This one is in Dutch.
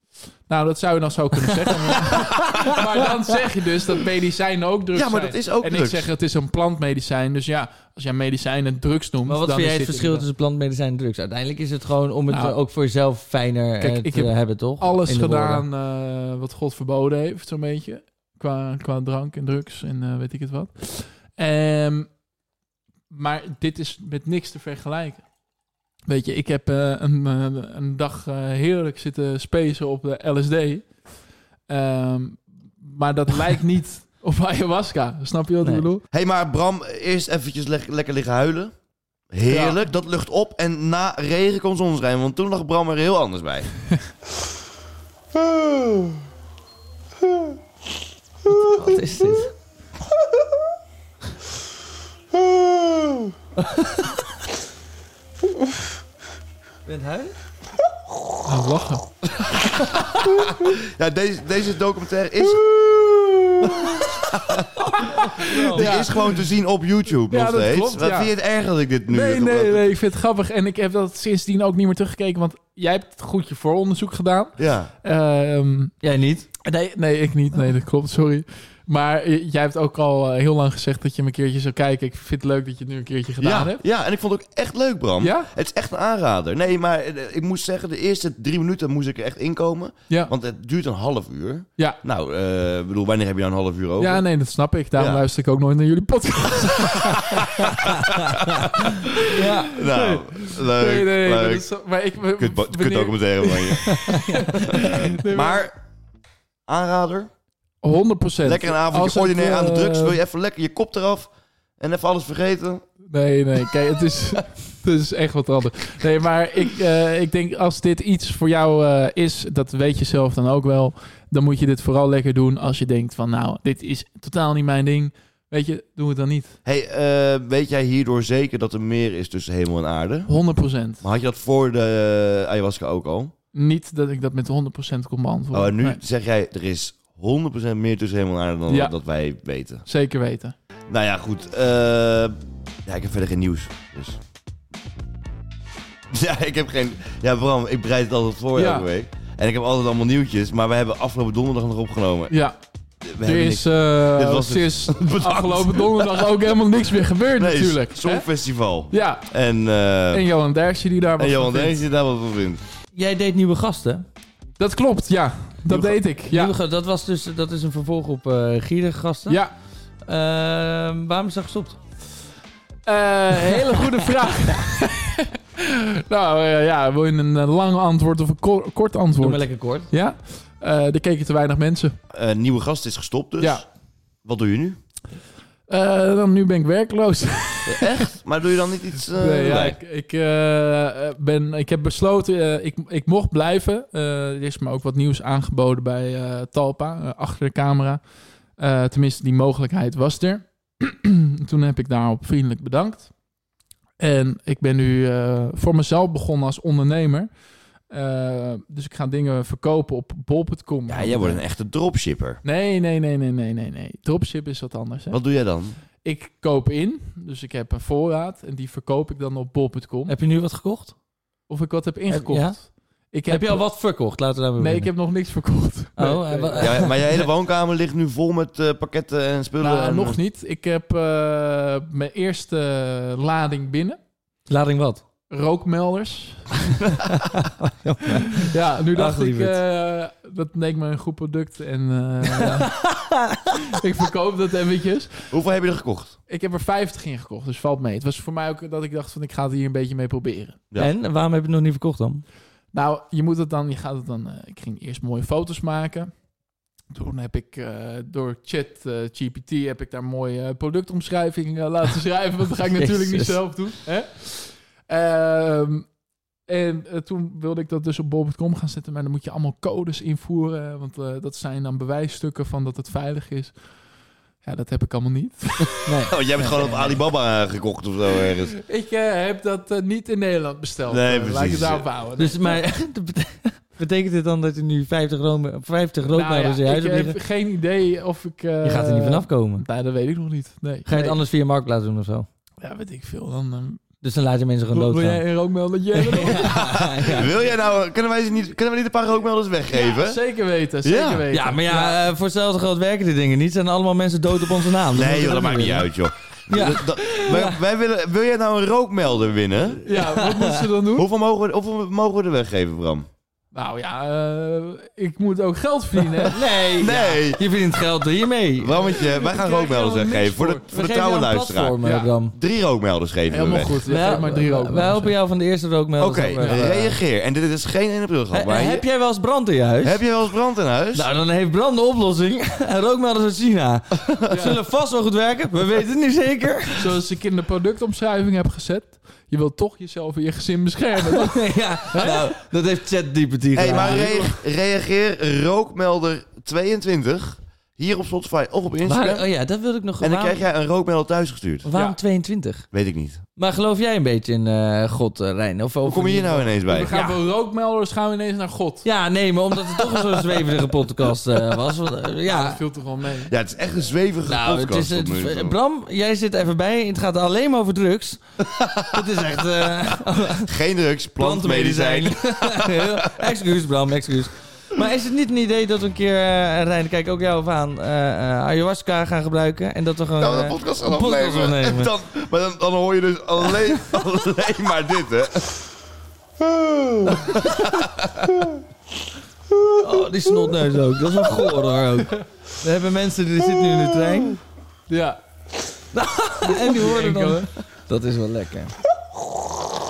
dat zou je dan zo kunnen zeggen. maar maar dan zeg je dus dat medicijnen ook drugs ja, maar zijn. dat is ook en drugs. ik zeg het is een plantmedicijn. Dus ja, als jij medicijnen drugs noemt... Maar wat dan vind jij is het dit verschil inderdaad- tussen plantmedicijn en drugs? Uiteindelijk is het gewoon om het Nou, eh, ook voor jezelf fijner kijk, eh, ik te heb hebben, toch? Alles In de woorden. gedaan eh, wat God verboden heeft, zo'n beetje. Qua, qua drank en drugs en eh, weet ik het wat. Ehm, maar dit is met niks te vergelijken. Weet je, ik heb eh, een, eh, een dag eh, heerlijk zitten spacen op de LSD. Ehm, maar dat lijkt niet op ayahuasca. Snap je wat Nee. ik bedoel? Hé, hey, maar Bram, eerst eventjes le- lekker liggen huilen. Heerlijk, dat lucht op. En na regen kon zonschijn, want toen lag Bram er heel anders bij. Wat is dit? Bent huilen? Nou, Oh. lachen. Ja, deze, deze documentaire is, die Ja. is gewoon te zien op YouTube Ja, nog dat steeds. klopt, Wat ja. vind je het erg dat ik dit nu... Nee, doe? nee, nee, ik vind het grappig. En ik heb dat sindsdien ook niet meer teruggekeken. Want jij hebt het goedje vooronderzoek gedaan. Ja, Ehm, Jij niet? Nee, nee, ik niet. Nee, dat klopt. Sorry. Maar j- jij hebt ook al eh, heel lang gezegd dat je hem een keertje zou kijken. Ik vind het leuk dat je het nu een keertje gedaan ja, hebt. ja, en ik vond het ook echt leuk, Bram. Ja? Het is echt een aanrader. Nee, maar eh, ik moest zeggen, de eerste drie minuten moest ik er echt inkomen. Ja. Want het duurt een half uur. Ja. Nou, eh, ik bedoel, wanneer heb je nou een half uur over? ja, nee, dat snap ik. Daarom Ja. luister ik ook nooit naar jullie podcast. Ja. Nou, leuk, nee, nee. leuk. maar dat is- maar ik... Kut, ba- kut wanneer- documentaire van je. nee, Maar aanrader, 100 procent. lekker een avondje ordinair aan de eh, drugs. Wil je even lekker je kop eraf en even alles vergeten? Nee, nee. Kijk, het is, het is echt wat anders. Nee, maar ik, eh, ik denk als dit iets voor jou eh, is, dat weet je zelf dan ook wel. Dan moet je dit vooral lekker doen als je denkt van nou, dit is totaal niet mijn ding. Weet je, doe het dan niet. hey, eh, weet jij hierdoor zeker dat er meer is tussen hemel en aarde? 100 procent. Maar had je dat voor de eh, ayahuasca ook al? Niet dat ik dat met 100% kon beantwoorden. Oh, en nu Nee, zeg jij, er is 100% meer tussen hemel en aarde dan Ja. dat wij weten. zeker weten. Nou ja, goed. eh, ja, ik heb verder geen nieuws, dus... Ja, ik heb geen... Ja, Bram, ik bereid het altijd voor Ja. elke week. En ik heb altijd allemaal nieuwtjes, maar we hebben afgelopen donderdag nog opgenomen. Ja, We er hebben niks- is, eh, Dit was het. sinds Bedankt. afgelopen donderdag ook helemaal niks meer gebeurd Nee, eh, natuurlijk. hè? Songfestival. Ja, En, eh en en, Johan Derksen die daar wat Johan van vindt. Deens die daar wat van vindt. Jij deed nieuwe gasten. Dat klopt, ja. Dat Nieuwe deed ik. Ja. Nieuwe ga- dat, was dus, dat is een vervolg op eh gierige gasten. Ja, Ehm, waarom is dat gestopt? Eh, hele goede vraag. nou eh, ja, wil je een eh, lang antwoord of een ko- kort Doe maar antwoord? lekker kort. Ja, Eh er keken te weinig mensen. Eh, nieuwe gast is gestopt dus. Ja. Wat doe je nu? Eh, dan, nu ben ik werkloos. Echt? Maar doe je dan niet iets... eh, Nee, ja, bij? ik, ik, eh, ben, ik heb besloten, eh, ik, ik mocht blijven. Eh, er is me ook wat nieuws aangeboden bij eh, Talpa, eh, achter de camera. Eh, tenminste, die mogelijkheid was er. Toen heb ik daarop vriendelijk bedankt. En ik ben nu eh, voor mezelf begonnen als ondernemer. Eh, dus ik ga dingen verkopen op bol.com. Ja, jij wordt een echte dropshipper. Eh, Nee, nee, nee, nee, nee, nee, nee. Dropship is wat anders. Hè? Wat doe jij dan? Ik koop in, dus ik heb een voorraad en die verkoop ik dan op bol.com. Heb je nu wat gekocht? Of ik wat heb ingekocht. Eh, Ja? Ik Heb, je al wat verkocht? Laten we daarmee Nee, ik beginnen. heb nog niks verkocht. Nee, Oh, en nee. wa- Ja, maar je hele woonkamer ligt nu vol met eh, pakketten en spullen. Nou, en, nog niet. Ik heb eh, mijn eerste lading binnen. Lading wat? Rookmelders. ja, nu dacht Ach, ik, lieverd. eh, dat leek me een goed product. En eh, ja. ik verkoop dat eventjes. Hoeveel heb je er gekocht? Ik heb er 50 in gekocht, dus valt mee. Het was voor mij ook dat ik dacht van ik ga het hier een beetje mee proberen. Ja. En waarom heb je het nog niet verkocht dan? Nou, je moet het dan, je gaat het dan. eh, ik ging eerst mooie foto's maken. Toen heb ik eh, door chat eh, GPT heb ik daar mooie eh, productomschrijvingen eh, laten schrijven. Want dat ga ik natuurlijk niet Jezus. zelf doen. Hè? Ehm, en eh, toen wilde ik dat dus op bol.com gaan zetten. Maar dan moet je allemaal codes invoeren. Want eh, dat zijn dan bewijsstukken van dat het veilig is. Ja, dat heb ik allemaal niet. Oh, jij hebt het gewoon op Alibaba eh, gekocht of zo ergens. Ik eh, heb dat eh, niet in Nederland besteld. Nee, Eh, Laat ik precies. het daarop houden. Dus, maar dat bete- betekent dit dan dat er nu 50, room, 50 Nou ja, rookmelders in je huis ik hebt heb liggen? geen idee of ik... eh, Je gaat er niet vanaf komen. Nee, dat weet ik nog niet. Nee. Ga je het Nee. anders via Marktplaats doen of zo? Ja, weet ik veel. Dan, ehm, Dus dan laat je mensen gewoon wil, wil doodgaan. jij een rookmeldertje hebben? ja. Wil jij nou, kunnen wij, ze niet, kunnen wij niet een paar rookmelders weggeven? Zeker weten, zeker Ja. weten. Ja, maar ja, eh, voor hetzelfde groot werken die dingen niet. Zijn allemaal mensen dood op onze naam. nee joh, dat maakt niet willen. uit joh. Ja. Dat- dat- wij, wij willen, wil jij nou een rookmelder winnen? Ja, wat moeten ze dan doen? Hoeveel mogen, we- hoeveel mogen we er weggeven, Bram? Nou ja, eh, ik moet ook geld verdienen. Nee. Nee! Je verdient geld hiermee. Brammetje, wij gaan krijg rookmelders helemaal weggeven niks voor de, voor. voor de trouwe luisteraar. Ja. dan. Drie rookmelders geven we Helemaal weg. goed. Ja, geef maar drie Wij rookmelders. helpen jou van de eerste Oké, rookmelder. reageer. En dit is geen 1 april grap, maar eh, heb jij wel eens brand in je huis? heb je wel eens brand in huis? Nou, dan heeft brand de oplossing. en rookmelders uit China. Zullen vast wel goed werken. We weten het niet zeker. Zoals ik in de productomschrijving heb gezet. Je wilt toch jezelf en je gezin beschermen. toch? Nee, ja. Nou, dat heeft ChatGPT gedaan. hey, maar rea- reageer rookmelder 22 hier op Spotify of op Instagram. Waar- oh ja, dat wilde ik nog. en dan waarom- krijg jij een rookmelder thuisgestuurd. Waarom Ja. 22? Weet ik niet. Maar geloof jij een beetje in eh, God, eh, Rijn? Of, Hoe kom je hier nou ineens bij? We gaan van rookmelders gaan we ineens naar God. Ja, nee, maar omdat het toch een zo'n zweverige podcast eh, was. want, eh, Dat ja, viel toch wel mee. Ja, het is echt een zwevige nou, het podcast. is, tot nu toe. het- Bram, jij zit even bij. Het gaat alleen maar over drugs. het is echt eh Geen drugs, plantmedicijn. excuus, Bram, excuus. Maar is het niet een idee dat we een keer, eh Rijn, kijk ook jou even aan, eh, eh, ayahuasca gaan gebruiken? En dat we gewoon... Nou, eh, een podcast gaan een podcast opnemen. opnemen. En Dan, maar dan, dan hoor je dus alleen, alleen maar dit, hè. oh, die snotneus ook. Dat is wel goor hoor ook. We hebben mensen die zitten nu in de trein. Ah, Ja. En die horen dan... Enkele. Dat is wel lekker.